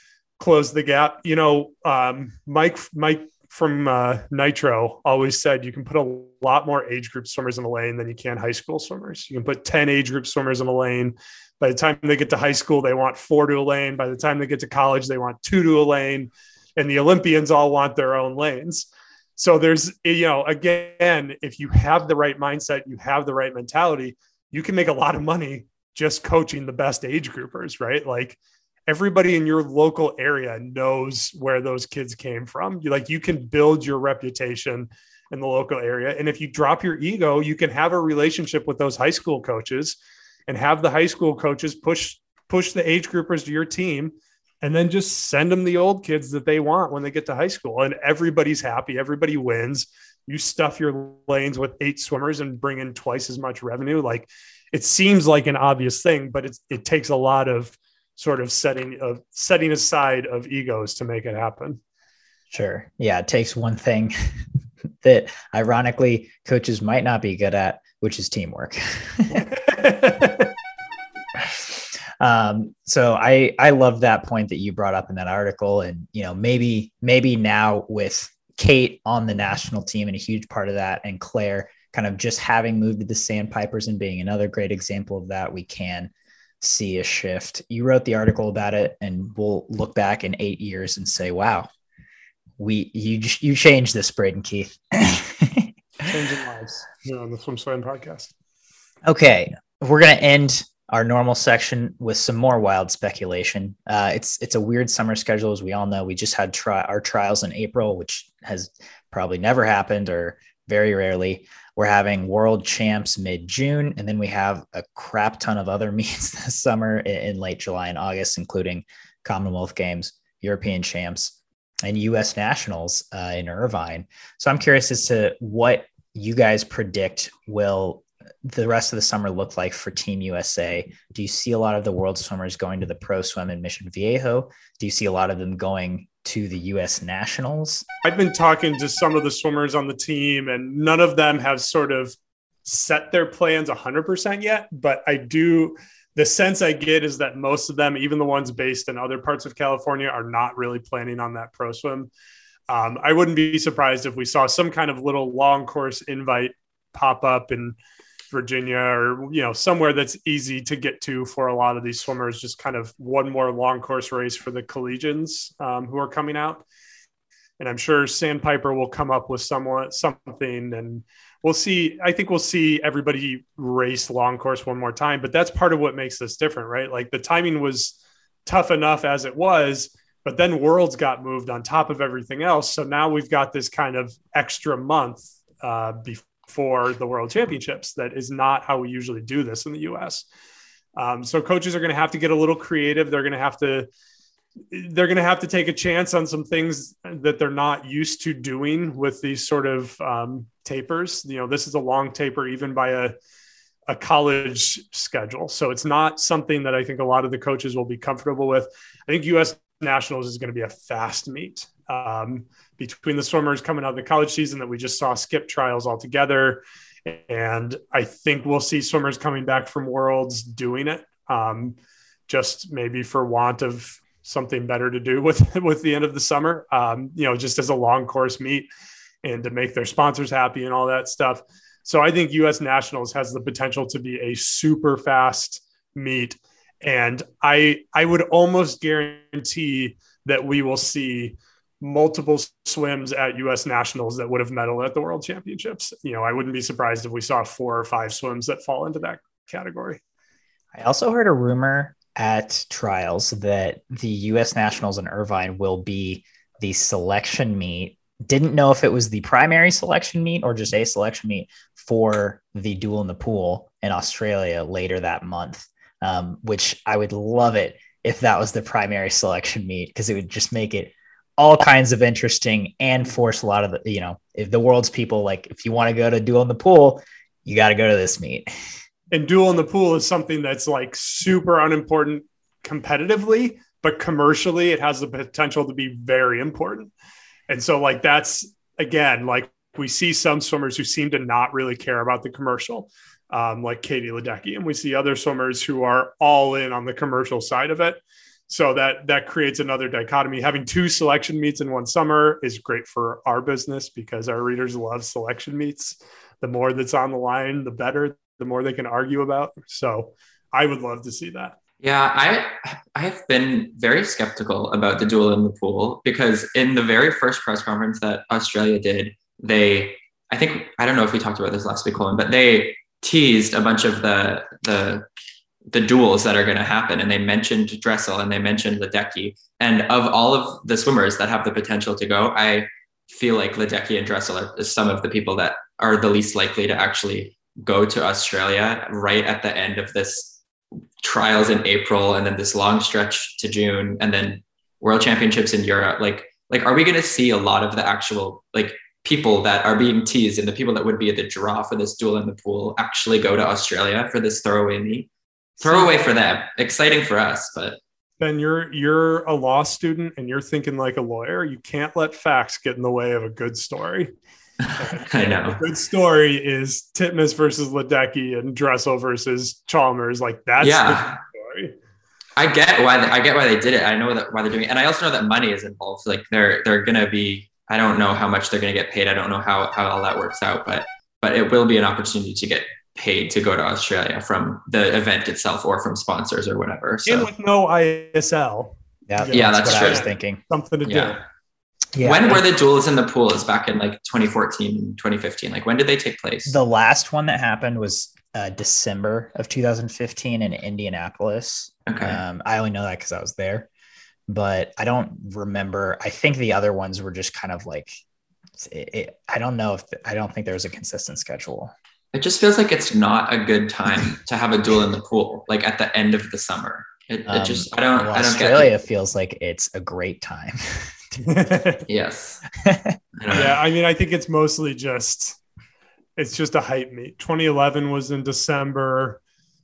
close the gap. You know, um, Mike Mike from uh, Nitro always said you can put a lot more age group swimmers in a lane than you can high school swimmers. You can put 10 age group swimmers in a lane. By the time they get to high school, they want four to a lane. By the time they get to college, they want two to a lane. And the Olympians all want their own lanes. So there's, you know, again, if you have the right mindset, you have the right mentality, you can make a lot of money just coaching the best age groupers, right? Like everybody in your local area knows where those kids came from. You like you can build your reputation in the local area. And if you drop your ego, you can have a relationship with those high school coaches and have the high school coaches push push the age groupers to your team and then just send them the old kids that they want when they get to high school and everybody's happy everybody wins you stuff your lanes with eight swimmers and bring in twice as much revenue like it seems like an obvious thing, but it's, it takes a lot of sort of setting of setting aside of egos to make it happen. Sure. Yeah. It takes one thing that ironically coaches might not be good at, which is teamwork. um, so I, I love that point that you brought up in that article. And, you know, maybe, maybe now with Kate on the national team and a huge part of that and Claire kind of just having moved to the Sandpipers and being another great example of that, we can see a shift. You wrote the article about it, and we'll look back in eight years and say, "Wow, we you you changed this, Braden Keith." Changing lives know, on the Swim Swam podcast. Okay, we're gonna end our normal section with some more wild speculation. Uh, it's it's a weird summer schedule, as we all know. We just had try our trials in April, which has probably never happened or very rarely. We're having world champs mid June, and then we have a crap ton of other meets this summer in, late July and August, including Commonwealth Games, European champs, and U.S. nationals uh, in Irvine. So I'm curious as to what you guys predict will the rest of the summer look like for Team USA? Do you see a lot of the world swimmers going to the pro swim in Mission Viejo? Do you see a lot of them going to the US Nationals? I've been talking to some of the swimmers on the team, and none of them have sort of set their plans 100% yet. But I do, the sense I get is that most of them, even the ones based in other parts of California, are not really planning on that pro swim. Um, I wouldn't be surprised if we saw some kind of little long course invite pop up and Virginia or you know somewhere that's easy to get to for a lot of these swimmers. Just kind of one more long course race for the collegians um, who are coming out, and I'm sure Sandpiper will come up with somewhat something, and we'll see. I think we'll see everybody race long course one more time, but that's part of what makes this different, right? Like the timing was tough enough as it was. But then worlds got moved on top of everything else. So now we've got this kind of extra month uh, before for the world championships. That is not how we usually do this in the US. Um, so coaches are going to have to get a little creative. They're going to have to they're going to have to take a chance on some things that they're not used to doing with these sort of um, tapers. You know, this is a long taper even by a a college schedule. So it's not something that I think a lot of the coaches will be comfortable with. I think US Nationals is going to be a fast meet. Um, between the swimmers coming out of the college season that we just saw skip trials altogether. And I think we'll see swimmers coming back from worlds doing it. Um, just maybe for want of something better to do with with the end of the summer. Um, you know, just as a long course meet and to make their sponsors happy and all that stuff. So I think US Nationals has the potential to be a super fast meet. And I I would almost guarantee that we will see multiple swims at US nationals that would have medaled at the world championships. You know, I wouldn't be surprised if we saw four or five swims that fall into that category. I also heard a rumor at trials that the US nationals in Irvine will be the selection meet. Didn't know if it was the primary selection meet or just a selection meet for the duel in the pool in Australia later that month, um, which I would love it if that was the primary selection meet because it would just make it all kinds of interesting and force a lot of the, you know, if the world's people like, if you want to go to duel in the pool, you got to go to this meet. And duel in the pool is something that's like super unimportant competitively, but commercially, it has the potential to be very important. And so, like, that's again, like, we see some swimmers who seem to not really care about the commercial, um, like Katie Ledecky, and we see other swimmers who are all in on the commercial side of it. So that that creates another dichotomy. Having two selection meets in one summer is great for our business because our readers love selection meets. The more that's on the line, the better. The more they can argue about. So I would love to see that. Yeah, I I have been very skeptical about the duel in the pool because in the very first press conference that Australia did, they I think I don't know if we talked about this last week, Colin, but they teased a bunch of the the the duels that are going to happen, and they mentioned Dressel and they mentioned Ledecky, and of all of the swimmers that have the potential to go, I feel like Ledecky and Dressel are some of the people that are the least likely to actually go to Australia right at the end of this trials in April and then this long stretch to June and then world championships in Europe. Like like are we going to see a lot of the actual like people that are being teased and the people that would be at the draw for this duel in the pool actually go to Australia for this throwaway meet throwaway for them exciting for us but Ben, you're you're a law student and you're thinking like a lawyer. You can't let facts get in the way of a good story. I know. A good story is Titmus versus Ledecky and Dressel versus Chalmers. Like that's yeah. story. I get why I get why they did it. I know that why they're doing it, and I also know that money is involved. Like they're they're gonna be. I don't know how much they're gonna get paid. I don't know how how all that works out, but but it will be an opportunity to get paid to go to Australia from the event itself or from sponsors or whatever. So. And with no ISL. Yeah, yeah, that's, that's true. I was thinking something to yeah. do. Yeah. When were the duels in the pools back in like 2014, 2015? Like when did they take place? The last one that happened was uh, December of 2015 in Indianapolis. Okay. Um, I only know that because I was there, but I don't remember. I think the other ones were just kind of like, it, it, I don't know if I don't think there was a consistent schedule. It just feels like it's not a good time to have a duel in the pool, like at the end of the summer. It, it just um, I don't. Well, I don't Australia feels like it's a great time. yes. yeah, I mean, I think it's mostly just it's just a hype meet. 2011 was in December.